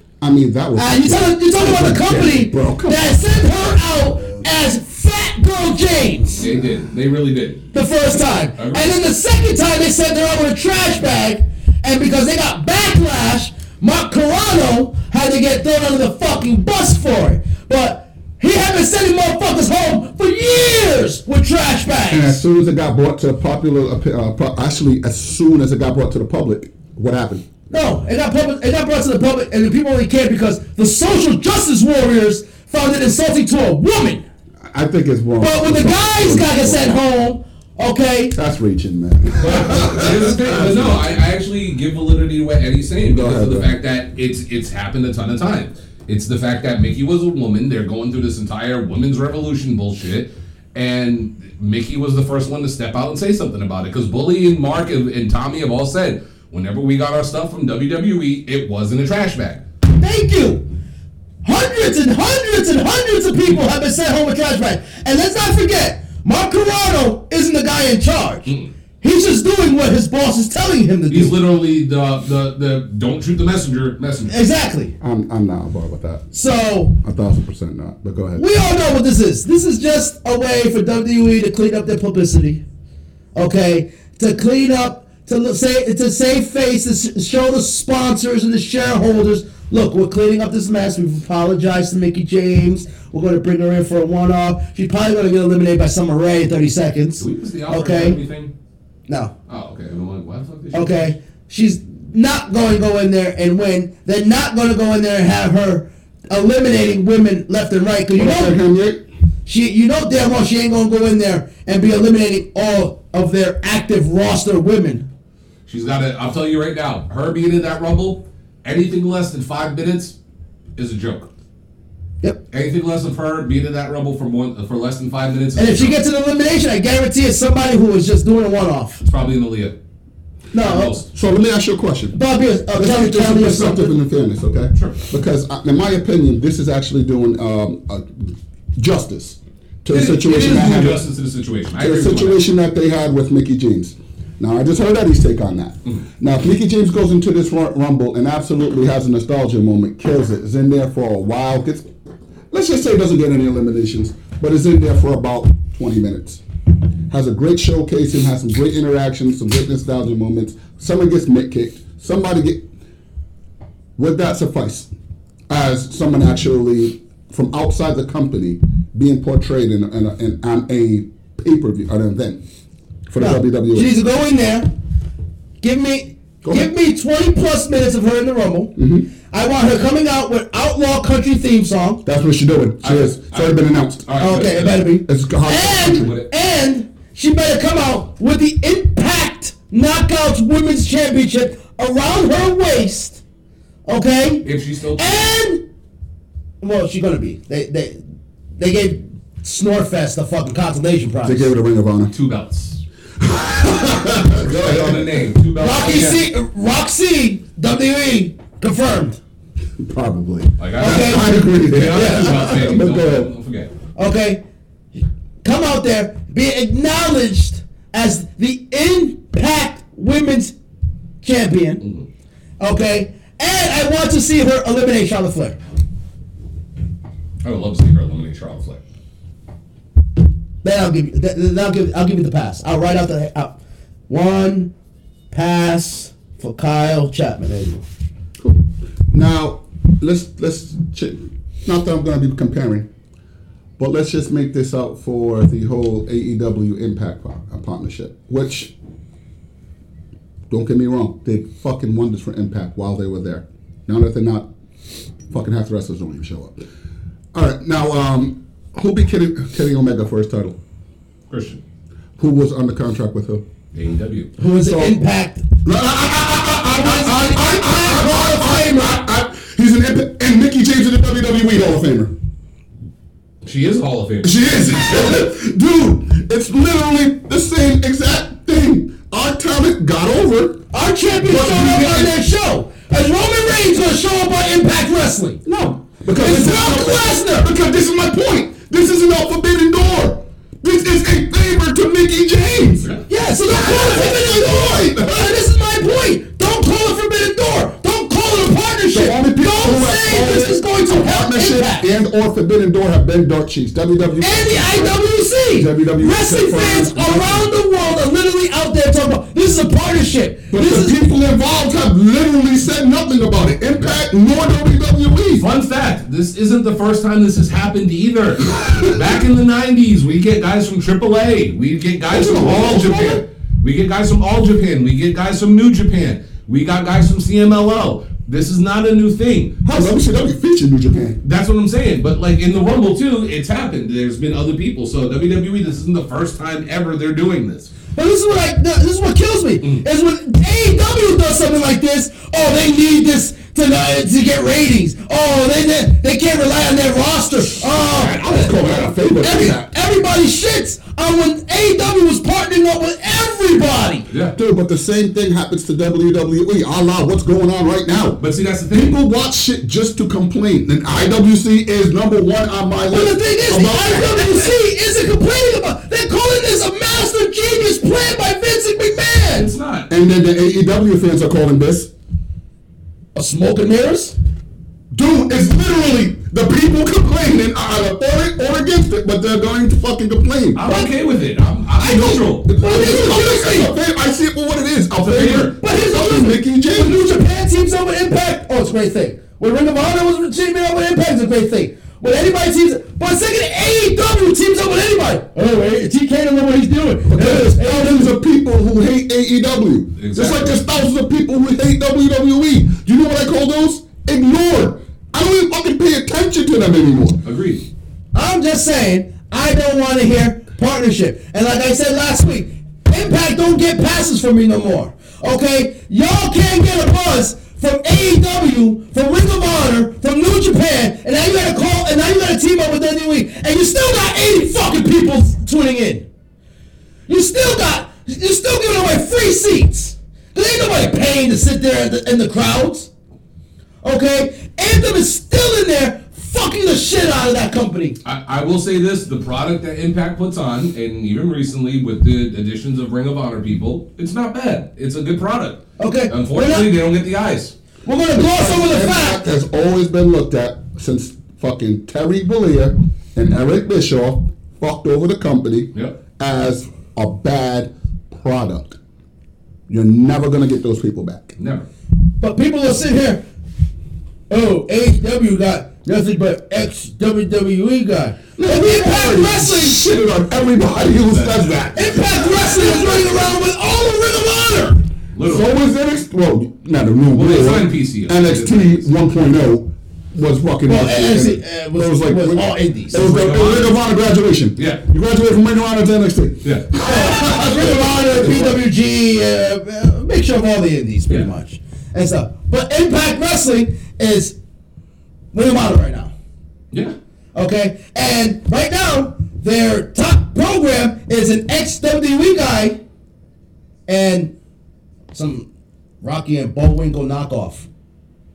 I mean, that was. Uh, you talking, you talking about the company Bro, come that sent her out as Fat Girl James They did. They really did. the first time, and then the second time they sent her out with a trash bag, and because they got backlash, Mark Carano had to get thrown under the fucking bus for it. But he had been sending motherfuckers home for years with trash And as bags. soon as it got brought to popular, uh, pro- actually, as soon as it got brought to the public, what happened? No, it got public, it got brought to the public, and the people only cared because the social justice warriors found it insulting to a woman. I think it's wrong. But when the guys got sent home, okay, That's reaching, man. Here's the thing. But no, I, I actually give validity to what Eddie's saying because ahead, of the bro. fact that it's it's happened a ton of times. It's the fact that Mickey was a woman. They're going through this entire women's revolution bullshit, and Mickey was the first one to step out and say something about it. Because Bully and Mark and, and Tommy have all said, whenever we got our stuff from WWE, it was in a trash bag. thank you. Hundreds and hundreds and hundreds of people have been sent home with trash bags. And let's not forget, Mark Carano isn't the guy in charge. He's just doing what his boss is telling him to He's do. literally the the the don't shoot the messenger messenger. Exactly. I'm, I'm not on board with that. So A thousand percent not. But go ahead. We all know what this is. This is just a way for WWE to clean up their publicity. Okay, to clean up, to look, say, to save face, to sh- show the sponsors and the shareholders. Look, we're cleaning up this mess. We've apologized to Mickey James. We're going to bring her in for a one-off. She's probably going to get eliminated by Summer Rae in 30 seconds. Who was the Alfred Academy okay. thing? No. Oh, okay. I'm like, why the fuck did she- Okay. She's not going to go in there and win. They're not going to go in there and have her eliminating women left and right. Because you know Him yet? she, you know damn well she ain't gonna go in there and be eliminating all of their active roster women. She's got to. I'll tell you right now, her being in that rumble, anything less than five minutes is a joke. Yep. Anything less of her being in that rumble for more for less than five minutes And is if she gets an elimination, I guarantee it's somebody who is just doing a one-off. it's probably an Aaliyah. Oh. No, So let me ask you a question. Bob Pierce. Uh, Let's Kelly, keep this Kelly in or something. perspective and in fairness, okay? Sure. Because I, in my opinion, this is actually doing um, uh, justice to the It- situation it is doing that happened. justice to the situation. I to agree the with you on that. situation that they had with Mickey James. Now I just heard Eddie's take on that. Mm. Now if Mickey James goes into this ru- rumble and absolutely has a nostalgia moment, kills it, is in there for a while, gets, let's just say doesn't get any eliminations, but is in there for about 20 minutes. Has a great showcase and has some great interactions, some great nostalgia moments. Someone gets mitt kicked. Somebody get. Would that suffice as someone actually from outside the company being portrayed in, in, in, on a pay per view or an event for the E? WWE? She needs to go in there. Give me, Go give ahead. Mm-hmm. me twenty plus minutes of her in the rumble. I want her coming out with outlaw country theme song. That's what she's doing. She is. It's already been announced. All right, Okay, it good. better be. It's hard. with it. And and she better come out with the Impact Knockouts Women's Championship around her waist. Okay. If she's still. And well, she's gonna be. They they they gave Snortfest the fucking consolation prize. They gave it a ring of honor. Two belts. Go ahead on the name. Two belts. Rocky C, Roxy WWE confirmed. Probably. Like, I got- Okay. I agree. Yeah, I got two belts, baby. Yeah. But Don't, go ahead. don't forget. Okay, come out there, be acknowledged as the Impact Women's Champion. Okay, and I want to see her eliminate Charlotte Flair. I would love to see her eliminate Charlotte Flair. Then I'll give you. Then then I'll give. I'll give you the pass. I'll write out the out. One pass for Kyle Chapman. There you go. Now, let's let's ch- not that I'm going to be comparing, but let's just make this out for the whole AEW Impact par- uh, partnership, which don't get me wrong, did fucking wonders for Impact while they were there. Now that they're not, fucking half the wrestlers don't even show up. All right, now um, who be Kenny, Kenny Omega for his title? Christian. E Who was under contract with who? AEW. Who is So- the Impact? He's an Impact and Mickey James is the WWE Hall of Famer. She is a Hall of Famer. She is. Dude, it's literally the same exact thing. Our talent got over. Our champion But showed up we on didn't- that show. Is Roman Reigns gonna show up on Impact Wrestling? No. Because It's this is Brock not- Lesnar. Because this is my point. This is an forbidden door. This is a favor to Mickey James. Yes. So don't call it forbidden door. And this is my point. Don't call it forbidden door. Don't call it a partnership. The only people who Don't have say called this it is going a to help partnership Impact. And and or forbidden door have been dark chiefs. WWE the IWC. WWE Wrestling fans around the world are literally out there talking about this is a partnership. But this the is people involved have literally said nothing about it. Impact nor E. WWE. Fun fact, this isn't the first time this has happened either. Back in the 90s, we get guys from AAA. We get guys from All Japan. We get guys from All Japan. We get guys from New Japan. We got guys from CMLL. This is not a new thing. How's WCW featured New Japan? That's what I'm saying. But like in the Rumble too, it's happened. There's been other people. So WWE, this isn't the first time ever they're doing this. But this is what I, th- this is what kills me Mm. is when AEW does something like this. Oh, they need this to uh, to get ratings. Oh, they they, they can't rely on their roster. Oh, I was calling out a favor for every, that. everybody shits on when AEW was partnering up with everybody. Yeah. Dude, but the same thing happens to WWE. A la what's going on right now. But see, that's the thing. people watch shit just to complain. And IWC is number one on my But list. the thing is, the about that. IWC isn't complaining about. They're calling this a master genius plan by Vince It's McMahon. not. And then the AEW fans are calling this. A smoke and mirrors. Dude, it's literally the people complaining either for it or against it, but they're going to fucking complain. I'm okay with it. I'm, I'm neutral. But it's a favor. I see it for what it is. A favor. But here's the Fucking thing. Mickey When New James. Japan teams up with Impact, oh, it's a great thing. When Ring of Honor was teaming up with Impact, it's a great thing. When anybody teams, but second AEW teams up with anybody. Oh, wait, TK don't know what he's doing. There's Yes, thousands of people who hate AEW. Just Exactly. like there's thousands of people who hate WWE. You know what I call those? Ignored. I don't even fucking pay attention to them anymore. Agreed. I'm just saying, I don't want to hear partnership. And like I said last week, Impact don't get passes from me no more. Okay? Y'all can't get a buzz from AEW, from Ring of Honor, from New Japan, and now you gotta call, and now you gotta team up with WWE, and you still got 80 fucking people tuning in. You still got, you still giving away free seats. Because ain't nobody paying to sit there in the, in the crowds. Okay? Anthem is still in there fucking the shit out of that company. I, I will say this: the product that Impact puts on, and even recently with the additions of Ring of Honor people, it's not bad. It's a good product. Okay. Unfortunately, they don't get the eyes. We're going to gloss over the fact. Impact has always been looked at since fucking Terry Bollea and Eric Bischoff fucked over the company Yep. as a bad product. You're never gonna get those people back. Never. But people will sit here. Oh, AEW got nothing but ex WWE guy. And Impact Everybody Wrestling, shitted on everybody who says that. Impact Wrestling is running around with all the Ring of Honor. Literally. So was NXT. Well, not a new Well, they deal. signed PCO. NXT 1.0 was fucking. Well, awesome. NXT, uh, was- it was all indies. It was the it was Ring of Honor graduation. Yeah. you graduated from Ring of Honor to NXT. Yeah. Ring of Honor, PWG, uh, uh, mixture of all the indies, pretty Yeah. much, and stuff. But Impact Wrestling is Ring of Honor right now. Yeah. Okay, and right now their top program is an ex WWE guy and some Rocky and Bullwinkle knockoff.